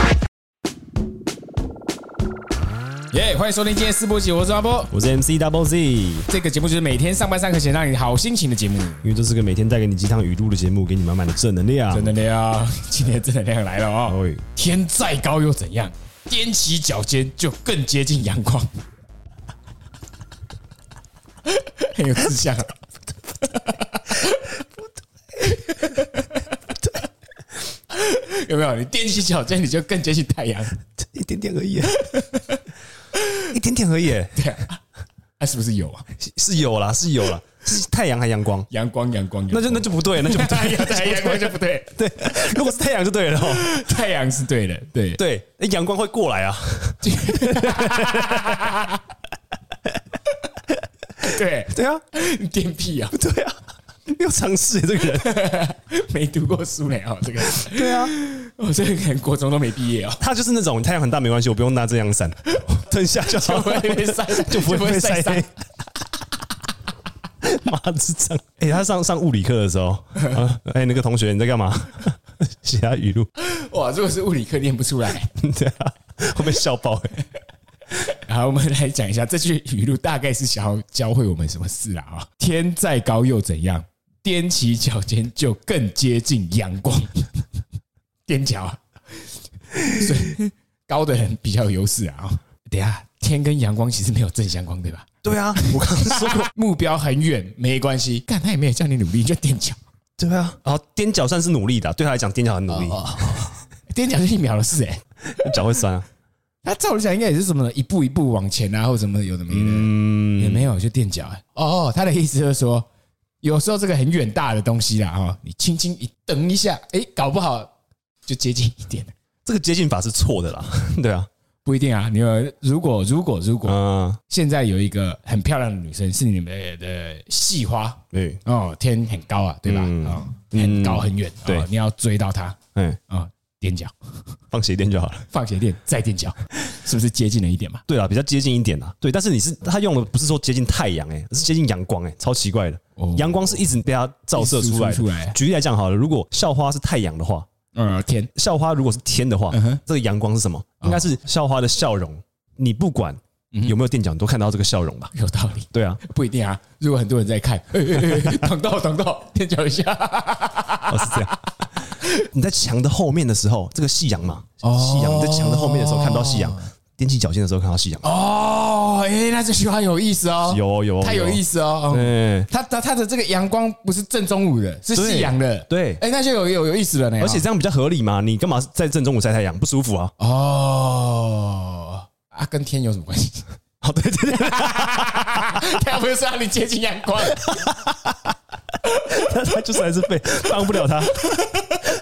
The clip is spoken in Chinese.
耶欢迎收听今天四波集，我是阿波。我是 MC Double Z，因这个节目就是每天上班上课前让你好心情的节目，为这是个每天带给你鸡汤语录的节目，给你满满的正能量。正能量， 今天正能量来了哦！哎，天再高又怎样？踮起脚尖就更接近阳光， 很有志向啊。 有没有？你踮起脚尖，你就更接近太阳，一点点而已， 一点点而已，对啊？那、是不是有啊？是有啦，是有啦，是太阳还阳光，阳光，阳光，阳那就那就不 对，那就不光对，太阳光就不 对，对，如果是太阳就对了哦，太阳是对的，对对，那阳光会过来啊， 对，对啊，你电屁啊！对啊，没有尝试这个人，没读过书呢哦，这个对啊，我、这个人国中都没毕业哦，他就是那种太阳很大没关系，我不用拿遮阳伞，撑一下 就好就不会被晒， 就不会被晒黑。 妈智障！哎、他上上物理课的时 候，啊哎、那个同学你在干嘛？ 写他语录，哇，如果是物理课念不出来，对啊，会被笑爆、哎好，我们来讲一下这句语录，大概是想要教会我们什么事啦？啊？天再高又怎样？踮起脚尖就更接近阳光。 踮脚啊，所以高的人比较有优势啊、哦。等一下，天跟阳光其实没有正相关，对吧？对啊，我刚刚 说过，目标很远没关系，但他也没有叫你努力，你就踮脚，对啊。哦然后踮脚算是努力的啊、对他来讲踮脚很努力，踮脚就一秒的事哎、脚会 酸啊。那照理讲应该也是什么一步一步往前啊，或什么有的没的，嗯也没有就垫脚、欸。哦，他的意思就是说，有时候这个很远大的东西啦，哦，你轻轻一蹬一下，哎、搞不好就接近一点了这个接近法是错的 啦，对啊，不一定啊，你有如果如果如果、嗯，现在有一个很漂亮的女生是你们的系花对，哦，天很高啊，对吧？嗯哦，很高很远，对哦，你要追到她哎、哦，踮脚，放斜点就好了。放鞋垫再踮脚，是不是接近了一点嘛？对啊，比较接近一点啦。对，但是你是他用的不是说接近太阳，哎，是接近阳光，哎，超奇怪的哦。阳光是一直被它照射出来一直输出出来的。举例来讲好了，如果校花是太阳的话，嗯，天，校花如果是天的话嗯哼，嗯这个阳光是什么？应该是校花的笑容。你不管有没有垫脚，你都看到这个笑容吧？有道理。 对啊，不一定啊，如果很多人在看， 欸欸欸挡到挡到，垫脚一下，哦是这样。你在墙的后面的时候，这个夕阳嘛，哦夕阳你在墙的后面的时候看不到夕阳，踮起脚尖的时候看到夕阳。 哦，哎、那这句话有意思哦，有哦有哎哦太有意思哦。嗯对，他他他的这个阳光不是正中午的，是对夕阳的，对哎、那就有有有意思了呢。而且这样比较合理嘛？你干嘛在正中午晒太阳？不舒服啊？ 哦，啊，跟天有什么关 系？哦，对对 对，他不是让你接近阳光，他就是还是 被帮不了他，